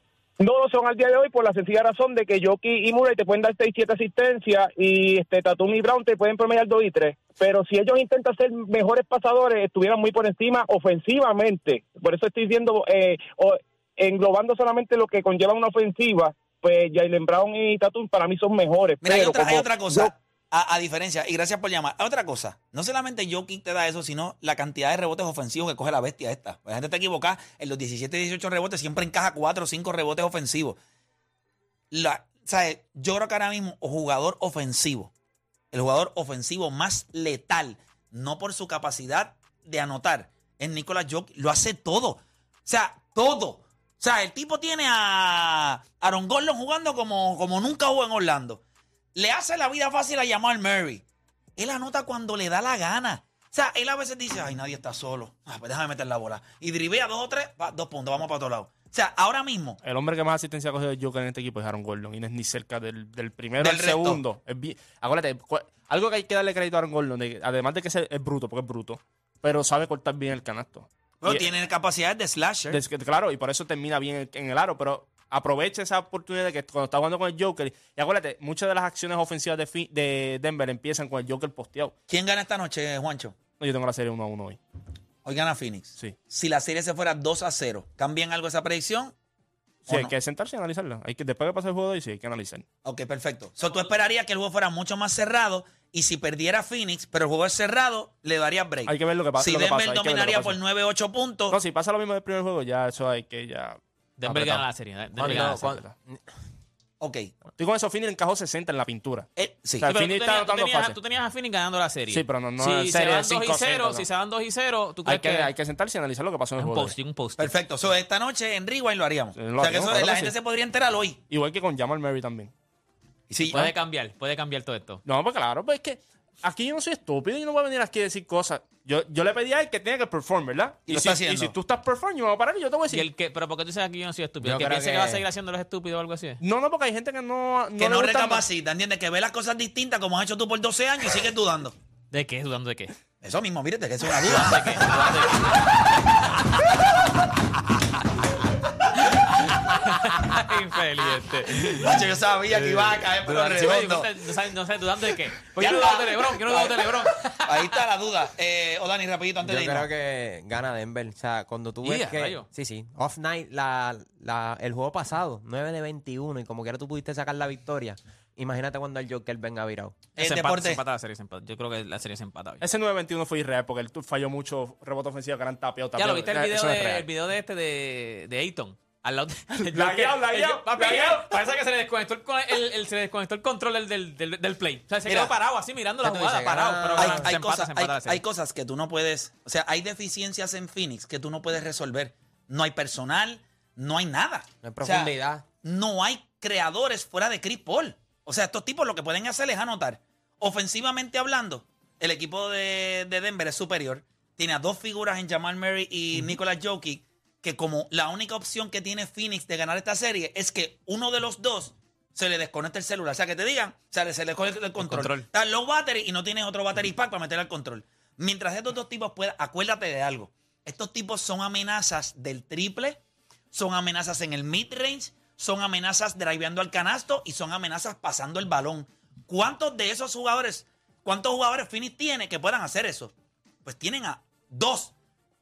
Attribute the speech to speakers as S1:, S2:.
S1: No lo son al día de hoy por la sencilla razón de que Jokic y Murray te pueden dar 6, 7 asistencias y este Tatum y Brown te pueden promediar 2 y 3. Pero si ellos intentan ser mejores pasadores, estuvieran muy por encima ofensivamente. Por eso estoy diciendo, eh, englobando solamente lo que conlleva una ofensiva, pues Jalen Brown y Tatum para mí son mejores.
S2: Mira, hay
S1: pero
S2: otra, hay
S1: como
S2: otra cosa. A, diferencia, y gracias por llamar. Otra cosa. No solamente Jokic te da eso, sino la cantidad de rebotes ofensivos que coge la bestia esta. La gente está equivocada. En los 17, 18 rebotes siempre encaja 4 o 5 rebotes ofensivos. La, ¿sabes? Yo creo que ahora mismo, jugador ofensivo, el jugador ofensivo más letal, no por su capacidad de anotar, es Nicolás Jokic. Lo hace todo. O sea, todo. O sea, el tipo tiene a Aaron Gordon jugando como, como nunca jugó en Orlando. Le hace la vida fácil a Jamal Murray. Él anota cuando le da la gana. O sea, él a veces dice, ay, nadie está solo. Ah, pues déjame meter la bola. Y drivea dos o tres, dos puntos, vamos para otro lado. O sea, ahora mismo,
S3: El hombre que más asistencia ha cogido de Joker en este equipo es Aaron Gordon y no es ni cerca del, del primero
S2: Del
S3: al
S2: resto.
S3: segundo. Es bien- acuérdate, cu- algo que hay que darle crédito a Aaron Gordon, de que- además de que es, es bruto, porque es bruto, pero sabe cortar bien el canasto. Y-
S2: tiene capacidades de slasher.
S3: que- claro, y por eso termina bien en, en el aro, pero aprovecha esa oportunidad de que cuando está jugando con el Joker, y acuérdate, muchas de las acciones ofensivas de, fi- de Denver empiezan con el Joker posteado.
S2: ¿Quién gana esta noche, Juancho?
S3: No, Yo tengo la serie 1 a 1 hoy.
S2: Hoy gana Phoenix.
S3: Sí.
S2: Si la serie se fuera 2 a 0, ¿cambian algo esa predicción?
S3: Sí,
S2: ¿O
S3: hay
S2: no?
S3: que sentarse y analizarla. Hay que, después que pase el juego de hoy, sí, hay que analizar.
S2: Ok, perfecto. So, tú esperarías que el juego fuera mucho más cerrado y si perdiera Phoenix, pero el juego es cerrado, le darías break.
S3: Hay que ver lo que pa-
S2: Si
S3: lo que
S2: Denver
S3: pasa,
S2: dominaría
S3: pasa.
S2: por 9-8 puntos,
S3: No, si pasa lo mismo del primer juego, ya eso hay que ya.
S4: Denver gana la serie. Denver gana la serie.
S2: ok.
S3: Estoy con eso, Finney encajó 60 en la pintura.
S2: Eh, sí.
S3: O sea,
S4: Sí, tú
S3: está
S4: tenías, tú,
S3: anotando
S4: tenías,
S3: fácil.
S4: tú tenías a Phoenix ganando la serie.
S3: Sí, pero no- no
S4: si
S3: en
S4: se van 2 y
S3: 5
S4: 0,
S3: no.
S4: si se van 2 y 0, ¿tú
S3: Hay
S4: crees
S3: que,
S4: que,
S3: hay que sentarse y analizar lo que pasó en el
S4: un
S3: juego.
S4: posting, un post.
S2: Perfecto. So, esta noche en Rewind lo haríamos.
S3: Lo
S2: o sea, que eso,
S3: claro
S2: la
S3: que
S2: gente
S3: sí.
S2: se podría enterar hoy.
S3: Igual que con Jamal Murray también.
S2: Sí,
S4: Puede cambiar, puede cambiar todo esto.
S3: No, pues claro, pues es que aquí yo no soy estúpido, yo no voy a venir aquí a decir cosas. Yo, yo le pedí a él que tenga que perform, ¿verdad?
S2: Y lo
S3: si,
S2: está haciendo.
S3: y si tú estás perform, yo me voy a parar y yo te voy a
S4: Y
S3: decir.
S4: el que, pero porque tú sabes que yo no soy estúpido.
S5: Yo
S4: El que
S5: creo
S4: piense que...
S5: que-
S4: va a seguir haciendo los estúpidos o algo así.
S3: No, no, porque hay gente que no, no
S2: que no recapacita, ¿entiendes? Que ve las cosas distintas como has hecho tú por 12 años y sigues dudando.
S4: ¿De qué? ¿Dudando de qué?
S2: Eso mismo, mírate, que eso es una duda.
S4: ¿De qué? ¿Dudando de qué? Infeliz este.
S2: Nacho, yo sabía que iba a caer por el redondo.
S4: no sé- no sé- ¿dudando de qué? Pues yo no dudo Lebron, yo no dudo de Lebron.
S2: Ahí está la duda. Eh, o Dani, rapidito antes
S5: Yo
S2: de irnos.
S5: creo que gana Denver. O sea, cuando tú ves que.
S4: rayo.
S5: Sí, sí. Off night, la, la, el juego pasado, 9 de 21, y como quiera tú pudiste sacar la victoria. Imagínate cuando el Joker venga virado.
S2: El
S4: Se empata, se la serie, se empata. Yo creo que la serie se empata.
S3: Ese 9-21 fue irreal porque él falló mucho rebote ofensivo que eran tapeados.
S4: Ya lo viste el video, de,
S3: real.
S4: el video de este de, de Ayton. Al lado de,
S3: Lagueado.
S4: Parece que se le desconectó el, con- el- el- se le desconectó el control del, del, del, del play. O sea, se
S2: Mira.
S4: quedó parado así mirando la
S5: ¿Qué tú
S4: jugada,
S5: dices?
S4: parado. Pero
S2: hay,
S4: empata,
S2: cosas,
S4: se empata
S2: hay-
S4: la serie.
S2: hay cosas que tú no puedes, o sea, hay deficiencias en Phoenix que tú no puedes resolver. No hay personal, no hay nada.
S5: No hay
S2: O sea,
S5: profundidad.
S2: no hay creadores fuera de Chris Paul. O sea, estos tipos lo que pueden hacer es anotar. Ofensivamente hablando, el equipo de, de Denver es superior. Tiene a dos figuras en Jamal Murray y Nicolas Jokic, que como la única opción que tiene Phoenix de ganar esta serie es que uno de los dos se le desconecte el celular. O sea, que te digan, o sea, se le desconecta el control.
S4: control.
S2: Está low battery y no tienes otro battery pack para meter al control. Mientras estos dos tipos puedan, acuérdate de algo. Estos tipos son amenazas del triple, son amenazas en el mid-range, son amenazas driveando al canasto y son amenazas pasando el balón. ¿Cuántos de esos jugadores, cuántos jugadores Phoenix tiene que puedan hacer eso? Pues tienen a dos